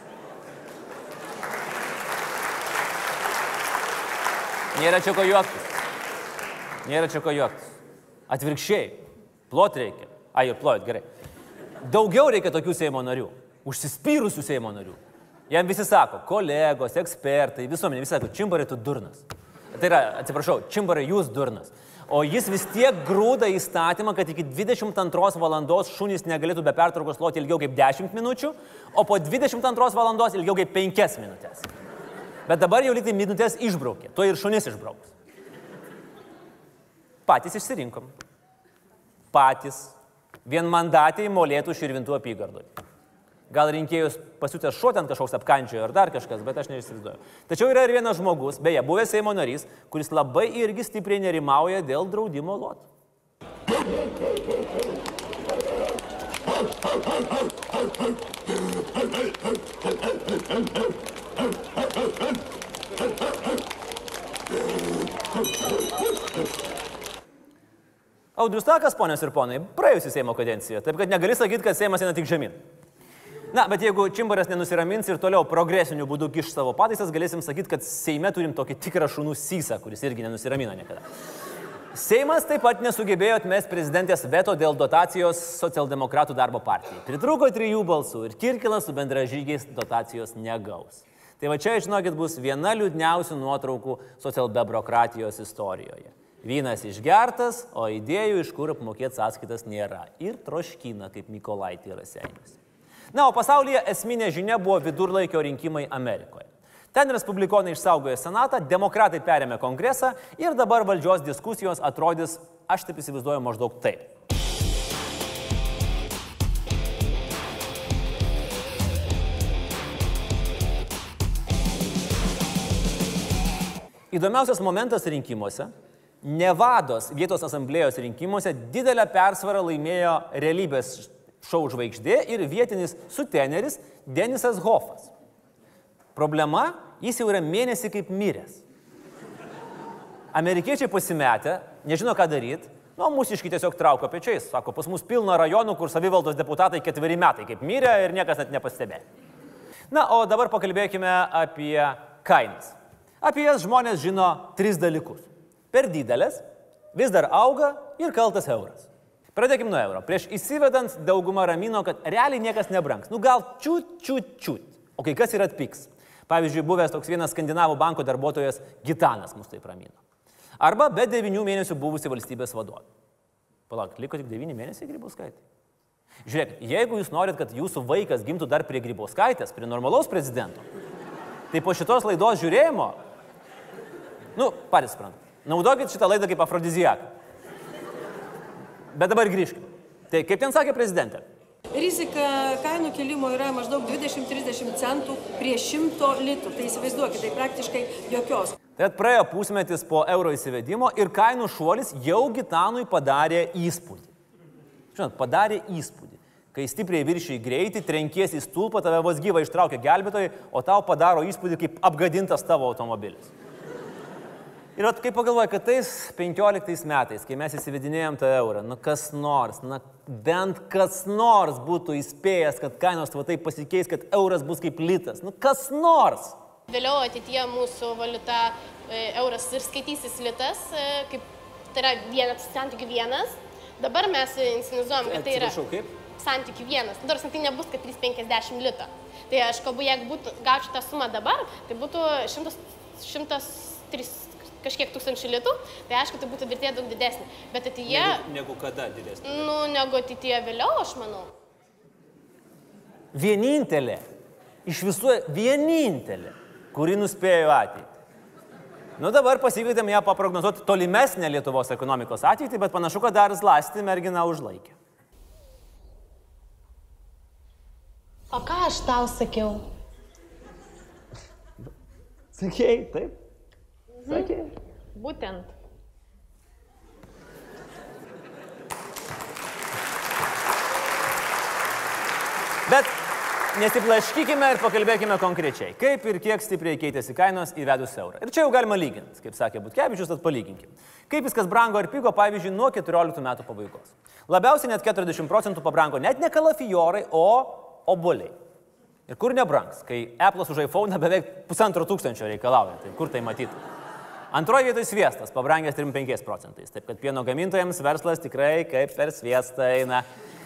Nėra čia ko juoktis. Nėra čia ko juoktis. Atvirkščiai. Plot reikia. Ai, ir plojot, gerai. Daugiau reikia tokių Seimo narių. Užsispyrusių Seimo narių. Jam visi sako, kolegos, ekspertai, visuomenė, visi sako, čimbarai tu durnas. Tai yra, atsiprašau, čimbarai jūs durnas. O jis vis tiek grūda įstatymą, kad iki 22 valandos šunys negalėtų be pertraukos loti ilgiau kaip 10 minučių, o po 22 valandos ilgiau kaip 5 minutės. Bet dabar jau liktai minutės išbraukė, tuo ir šunis išbrauks. Patys išsirinkom. Patys. Vienmandatėjai molėtų širvintų apygardoj. Gal rinkėjus pasiūtęs šuo ten kažkoks apkančiojo ar dar kažkas, bet aš neįsivaizduoju. Tačiau yra ir vienas žmogus, beje, buvęs Seimo narys, kuris labai irgi stipriai nerimauja dėl draudimo lot. Audrius Takas, ponios ir ponai, praėjusi Seimo kadencija, taip kad negali sakyti, kad Seimas eina tik žemyn. Na, bet jeigu Čimbaras nenusiramins ir toliau progresiniu būdu kiš savo pataisas, galėsim sakyti, kad Seime turim tokį tikrą šunų sysą, kuris irgi nenusiramina niekada. Seimas taip pat nesugebėjo atmesti prezidentės veto dėl dotacijos socialdemokratų darbo partijai. Pritruko trijų balsų ir Kirkilas su bendražygiais dotacijos negaus. Tai va čia, žinokit, bus viena liūdniausių nuotraukų socialdebrokratijos istorijoje. Vynas išgertas, o idėjų, iš kur apmokėti sąskaitas nėra. Ir troškina, kaip Mikolaitė yra senis. Na, o pasaulyje esminė žinia buvo vidurlaikio rinkimai Amerikoje. Ten respublikonai išsaugojo senatą, demokratai perėmė kongresą ir dabar valdžios diskusijos atrodys, aš taip įsivaizduoju, maždaug taip. Įdomiausias momentas rinkimuose - Nevados vietos asamblėjos rinkimuose didelę persvarą laimėjo realybės šou žvaigždė ir vietinis suteneris Denisas Hofas. Problema - jis jau yra mėnesį kaip miręs. Amerikiečiai pasimetę, nežino ką daryti, nu mūsiški tiesiog trauko pečiais. Sako, pas mus pilna rajonų, kur savivaldos deputatai ketveri metai kaip mirė ir niekas net nepastebėjo. Na, o dabar pakalbėkime apie kainas. Apie jas žmonės žino tris dalykus. Per didelės, vis dar auga ir kaltas euras. Pradėkime nuo euro. Prieš įsivedant daugumą ramino, kad realiai niekas nebrangs. Nu gal čiut, čiut, čiut. O kai kas ir atpiks. Pavyzdžiui, buvęs toks vienas skandinavų banko darbuotojas Gitanas mus taip ramino. Arba be 9 mėnesių buvusi valstybės vadovė. Palauk, liko tik 9 mėnesiai grybauskaitai. Žiūrėkit, jeigu jūs norit, kad jūsų vaikas gimtų dar prie grybauskaitės, prie normalaus prezidento, tai po šitos laidos žiūrėjimo, nu, patys suprantat, naudokit šitą laidą kaip afrodizijaką. Bet dabar grįžkime. Tai kaip ten sakė prezidentė? Rizika kainų kelimo yra maždaug 20-30 centų prie 100 litrų. Tai įsivaizduokite, tai praktiškai jokios. Tai praėjo pusmetis po euro įsivedimo ir kainų šuolis jau Gitanui padarė įspūdį. Žinot, padarė įspūdį. Kai stipriai viršiai greitį, trenkiesi į stulpą, tave vos gyvą ištraukia gelbėtojai, o tau padaro įspūdį kaip apgadintas tavo automobilis. Ir at, kaip pagalvoju, kad tais 15 metais, kai mes įsivedinėjom tą eurą, nu kas nors, na bent kas nors būtų įspėjęs, kad kainos va taip pasikeis, kad euras bus kaip litas. Nu kas nors. Vėliau ateityje mūsų valiuta e, euras ir skaitysis litas, e, kaip tai yra vienas santykių vienas. Dabar mes insinizuojam, kad tai yra Atsiprašau, kaip? santykių vienas. Nu, Dar tai nebus, kad 350 lito. Tai aš kalbu, jeigu būtų, gaučiau tą sumą dabar, tai būtų 100, 103 kažkiek tūkstančių litų, tai aišku, tai būtų vertė daug didesnė. Bet ateityje, Negu, negu kada didesnė. nu, negu ateityje vėliau, aš manau. Vienintelė, iš visų vienintelė, kuri nuspėjo ateitį. Nu dabar pasikvietėm ją paprognozuoti tolimesnę Lietuvos ekonomikos ateitį, bet panašu, kad dar zlasti mergina užlaikė. O ką aš tau sakiau? Sakėjai, taip? Sakėjai. Būtent. Bet nesiblaškykime ir pakalbėkime konkrečiai, kaip ir kiek stipriai keitėsi kainos įvedus eurą. Ir čia jau galima lyginti, kaip sakė Butkevičius, tad palyginkim. Kaip viskas brango ir pigo, pavyzdžiui, nuo 14 metų pabaigos. Labiausiai net 40 procentų pabrango net ne kalafijorai, o oboliai. Ir kur nebrangs, kai Apple'as už iPhone beveik pusantro tūkstančio reikalauja, tai kur tai matyti? Antroje vietoje sviestas, pabrangęs 35 procentais. Taip kad pieno gamintojams verslas tikrai kaip per sviestą eina.